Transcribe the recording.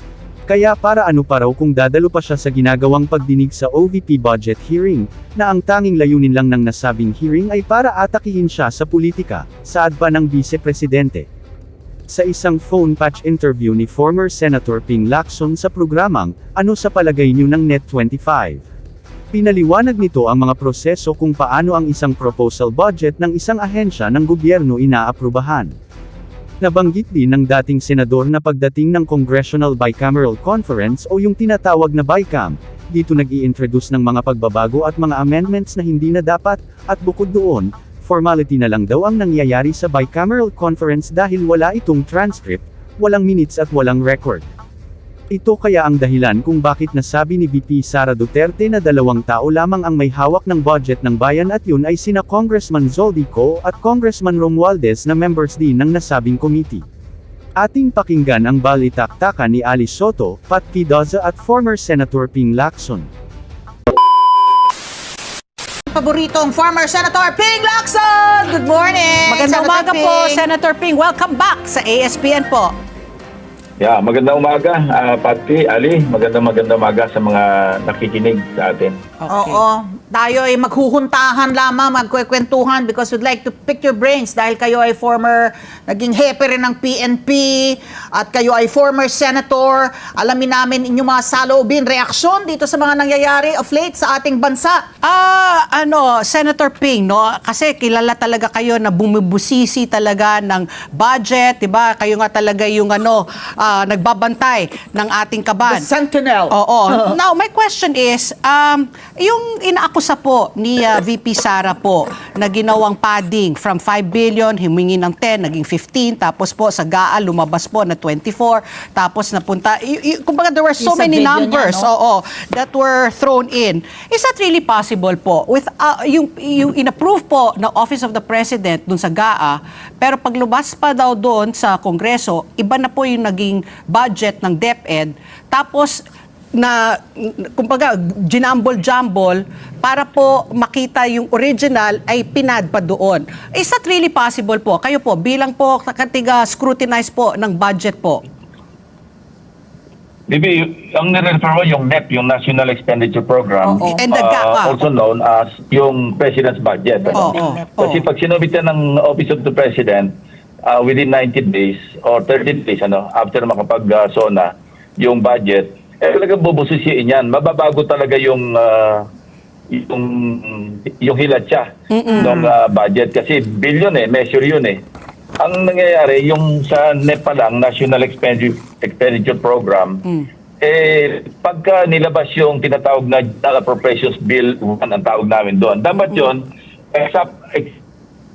Kaya para ano pa raw kung dadalo pa siya sa ginagawang pagdinig sa OVP budget hearing, na ang tanging layunin lang ng nasabing hearing ay para atakihin siya sa politika, saad pa ng Vice Presidente. Sa isang phone patch interview ni former Senator Ping Lacson sa programang, Ano sa palagay niyo ng Net25? Pinaliwanag nito ang mga proseso kung paano ang isang proposal budget ng isang ahensya ng gobyerno inaaprubahan. Nabanggit din ng dating senador na pagdating ng Congressional Bicameral Conference o yung tinatawag na BICAM, dito nag introduce ng mga pagbabago at mga amendments na hindi na dapat, at bukod doon, formality na lang daw ang nangyayari sa Bicameral Conference dahil wala itong transcript, walang minutes at walang record. Ito kaya ang dahilan kung bakit nasabi ni VP Sara Duterte na dalawang tao lamang ang may hawak ng budget ng bayan at yun ay sina Congressman Zoldico at Congressman Romualdez na members din ng nasabing committee. Ating pakinggan ang balitaktakan ni Ali Soto, Pat Pidoza at former Senator Ping Lacson. Paboritong former Senator Ping Lacson! Good morning! Magandang Senator umaga po. Senator Ping. Welcome back sa ASPN po. Yeah, magandang umaga, ah, Pati, Ali. Magandang magandang umaga sa mga nakikinig sa atin. Oo. Tayo ay maghuhuntahan lamang, magkwekwentuhan because we'd like to pick your brains dahil kayo ay former, naging hepe rin ng PNP at kayo ay former senator. Alamin namin inyong mga saloobin, reaksyon dito sa mga nangyayari of late sa ating bansa. Ah, ano, Senator Ping, no? Kasi kilala talaga kayo na bumibusisi talaga ng budget, 'di ba? Kayo nga talaga yung ano, nagbabantay ng ating The kaban. Sentinel. Oo. Now, my question is, um, yung inaakusa po ni uh, VP Sara po na ginawang padding from 5 billion, humingi ng 10, naging 15, tapos po sa GAA lumabas po na 24, tapos napunta, y- y- kumbaga there were so Yung sa many video niya, numbers, no? oo, that were thrown in. Is that really possible po? With uh, yung, yung inapprove po ng Office of the President dun sa GAA, pero paglubas pa daw doon sa Kongreso, iba na po yung naging budget ng DepEd, tapos na kumbaga ginambol-jambol para po makita yung original ay pinad pa doon. Is that really possible po? Kayo po, bilang po katiga scrutinize po ng budget po. Bibi, ang nire-refer mo yung NEP, yung National Expenditure Program, Oo. And the ah, GAA. also known as yung President's Budget. ano? Oo. Kasi pag sinubitan ng Office of the President, ah, within 90 days or 30 days, ano, after makapag-SONA, yung budget, eh talagang bubusisiin yan. Mababago talaga yung ah, yung yung hilatsa ng ah, budget. Kasi billion eh, measure yun eh. Ang nangyayari, yung sa NEP pa lang, National Expenditure, Expenditure Program, eh, pagka nilabas yung tinatawag na General Appropriations Bill 1 ang tawag namin doon, dapat yun, except, ex-